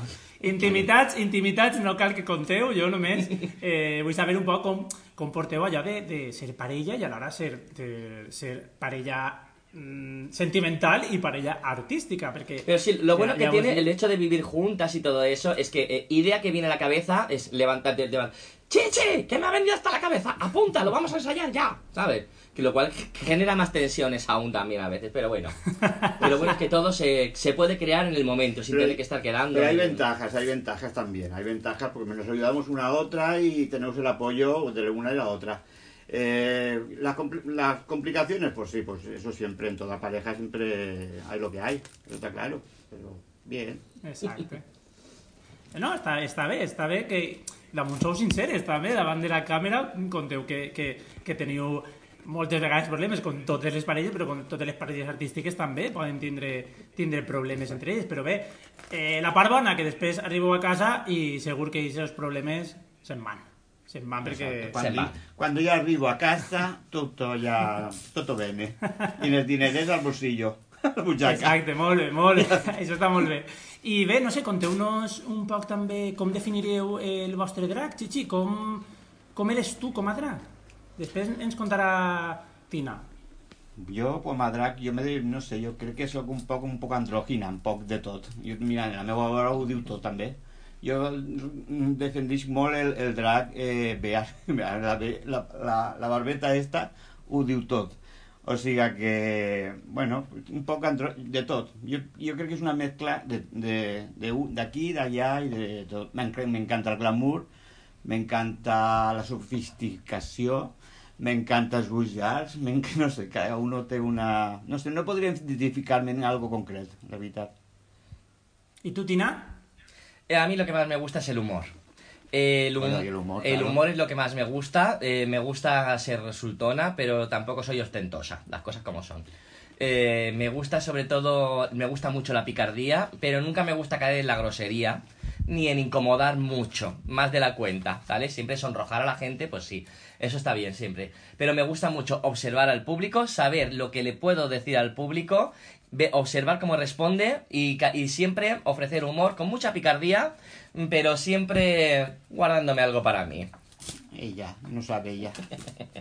Intimitats, intimitats, no cal que conteu, jo només eh, vull saber un poc com, com porteu allò de, de ser parella i alhora ser, de, ser parella mm, sentimental i parella artística, perquè... Pero sí, lo bueno ya- que ya tiene vos- el hecho de vivir juntas y todo eso es que eh, idea que viene a la cabeza es levantarte y levantar. ¡Chichi! ¿Qué me ha venido hasta la cabeza? ¡Apunta! ¡Lo vamos a ensayar ya! ¿Sabes? Que lo cual genera más tensiones aún también a veces, pero bueno. Pero lo bueno es que todo se, se puede crear en el momento, sin Pero- tener que estar quedando. Pero hay ventajas, hay ventajas también. Hay ventajas porque nos ayudamos una a otra y tenemos el apoyo de la una y la otra. Eh, las, compl- las complicaciones, pues sí, pues eso siempre en toda pareja siempre hay lo que hay, está claro. Pero bien. Exacte. No, està, està bé, està bé que damunt sou sinceres també, davant de la càmera conteu que, que, que teniu moltes vegades problemes con totes les parelles, però con totes les parelles artístiques també poden tindre, tindre problemes entre elles, però bé, eh, la part bona que després arribeu a casa i segur que aquests problemes se'n van. Se'n van perquè... Cuando, va. cuando ya arribo a casa, todo ya, todo bene. En el dinerés al bolsillo, a la butxaca. Exacte, molt bé, molt bé. Això està molt bé. I bé, no sé, conteu-nos un poc també com definiríeu el vostre drac, Chichi, com, com eres tu com a drac? Després ens contarà Tina. Jo, com a drac, jo me no sé, jo crec que sóc un poc, un poc andrògina, un poc de tot. Jo, mira, la meva obra ho diu tot, també. Jo defendix molt el, el drac eh, bear. la, la, la, la barbeta esta ho diu tot. O sigui que, bueno, un poc de tot. Jo, jo crec que és una mescla d'aquí, d'allà i de tot. M'enc- M'encanta el glamour, m'encanta la sofisticació, m'encanta els m'enc- no sé, cada uno té una... No sé, no podria identificar-me en algo concret, la veritat. I tu, Tina? A mí lo que más me gusta es el humor. El, hum- Bueno, y el humor, el humor es lo que más me gusta. Eh, me gusta ser resultona, pero tampoco soy ostentosa, las cosas como son. Eh, me gusta sobre todo, me gusta mucho la picardía, pero nunca me gusta caer en la grosería ni en incomodar mucho, más de la cuenta, ¿vale? Siempre sonrojar a la gente, pues sí, eso está bien siempre. Pero me gusta mucho observar al público, saber lo que le puedo decir al público, observar cómo responde y, siempre ofrecer humor con mucha picardía, pero siempre guardándome algo para mí. Ella, no sabe ella.